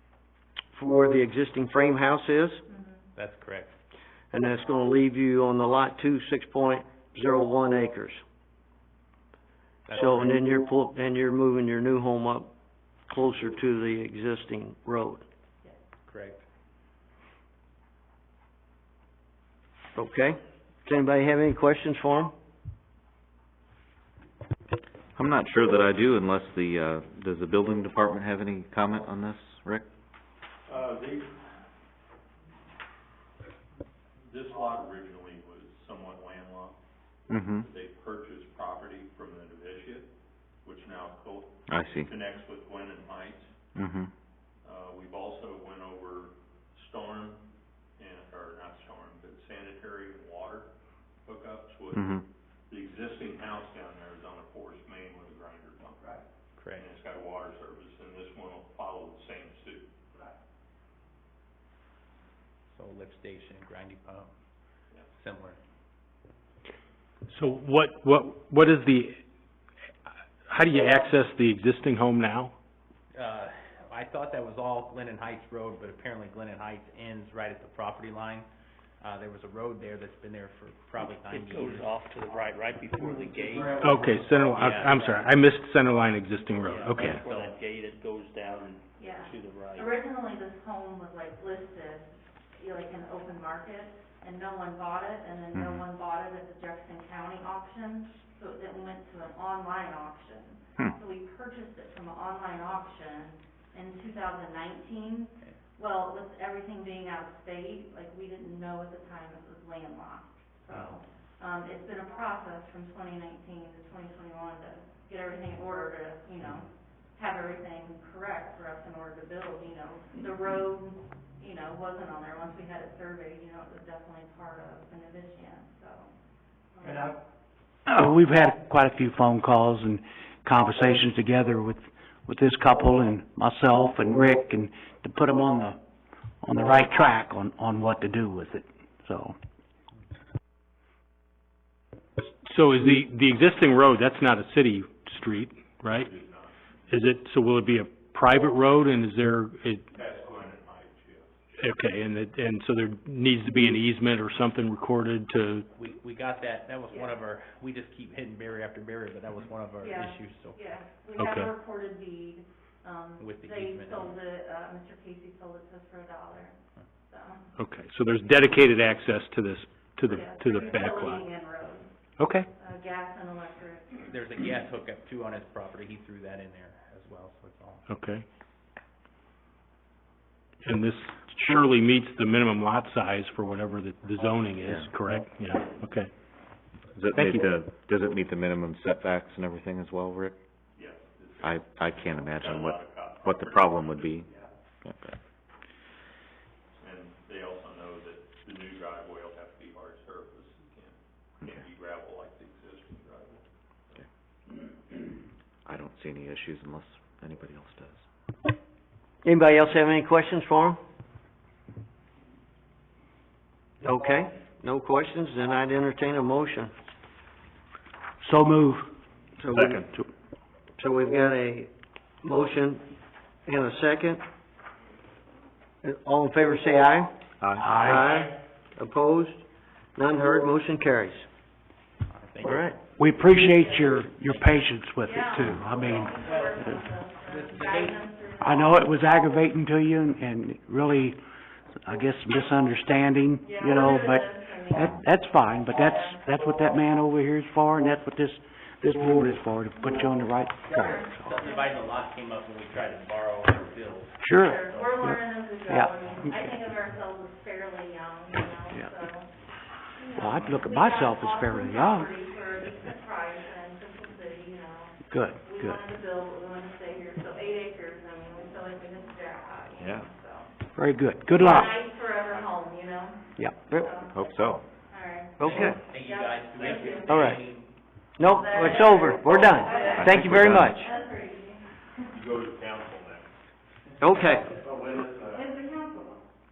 for where the existing frame house is, That's correct. and that's gonna leave you on the lot two, six point zero one acres. That's So, and correct. then you're pull, and you're moving your new home up closer to the existing road, Correct. okay? Does anybody have any questions for him? I'm not sure that I do unless the, uh, does the building department have any comment on this, Rick? Uh, these, this lot originally was somewhat landlocked. Mm-hmm. They purchased property from the novitiate, which now co- I see. connects with Gwen and Heights. Mm-hmm. Uh, we've also went over storm and, or not storm, but sanitary and water hookups with Hmm. Mm-hmm. the existing house down there is on a forced main with a grinder pump. Right. And Correct. it's got a water service, and this one will follow the same suit. So lift station, grinding pump, Yeah. similar. So what, what, what is the, how do you access the existing home now? Uh, I thought that was all Glennon Heights Road, but apparently Glennon Heights ends right at the property line. Uh, there was a road there that's been there for probably ninety It years. goes off to the right, right before the gate. Okay, center, Oh, li- I- I'm sorry, I missed center line existing road, Yeah, okay. Right before that gate, it goes down Yeah, to the right. originally this home was like listed, you know, like in the open market, and no one bought it, and then no Mhm. one bought it at the Jefferson County auction, so it then went to an online auction. Hmm. So we purchased it from an online auction in two thousand nineteen. Well, with everything being out of state, like, we didn't know at the time it was landlocked, so. Um, it's been a process from twenty nineteen to twenty twenty-one to get everything in order to, you know, have everything correct for us in order to build, you know. The road, you know, wasn't on there, once we had it surveyed, you know, it was definitely part of the Navitian, so. um, Uh, we've had quite a few phone calls and conversations together with, with this couple and myself and Rick and to put them on the, on the right track on, on what to do with it, so. So is the, the existing road, that's not a city street, right? Is it, so will it be a private road and is there, it, That's Gwen and Heights, yeah. okay, and it, and so there needs to be an easement or something recorded to, We, we got that, that was one of our, we just keep hitting barrier after barrier, but that was one of our Yeah. issues, so. Yeah, we have Okay. a recorded deed, um, With the they easement. sold it, uh, Mr. Casey sold it to us for a dollar, so. okay, so there's dedicated access to this, to the, yeah, to the it's back a lot. leading in road, Okay, uh, gas and electric. There's a gas hookup too on his property, he threw that in there as well, so it's all. okay. And this surely meets the minimum lot size for whatever the, the zoning is, Yeah. correct? Yeah, okay. Does it Thank meet you. the, does it meet the minimum setbacks and everything as well, Rick? Yes, it's I, I can't got a imagine lot what, of cop what the property. problem would be. Okay. And they also know that the new driveway will have to be hard surface, it can't, can't be gravel like the existing driveway. I don't see any issues unless anybody else does. Anybody else have any questions for him? Okay, no questions, then I'd entertain a motion. So move. So we- So we've got a motion and a second. All in favor, say aye. Aye. Opposed? None heard, motion carries. Thank All you. right. We appreciate your, your patience with it too. I mean, I know it was aggravating to you and, and really, I guess misunderstanding, you know, but that, that's fine, but that's, that's what that man over here is for and that's what this, this board is for, to put you on the right track, so. Subdividing the lot came up when we tried to borrow or build. Sure. We're learning as we go, Yeah. I mean, I think of ourselves as fairly young, you Yeah. know, so. you Well, I'd know, look at we got myself as awesome fairly young. property for a decent price in Central City, you know. Good, We good. wanted to build, but we wanted to stay here, so eight acres, I mean, we feel like we missed out, you know, so. Very good. Good luck. Nice forever home, you know, Yep. so, Yep, Hope so. all right. Okay, Thank you guys. Do we have to- you. Thank All right. no, it's over, we're done. Okay, Thank you very much. That's pretty easy. You go to council now, Okay. When's the council?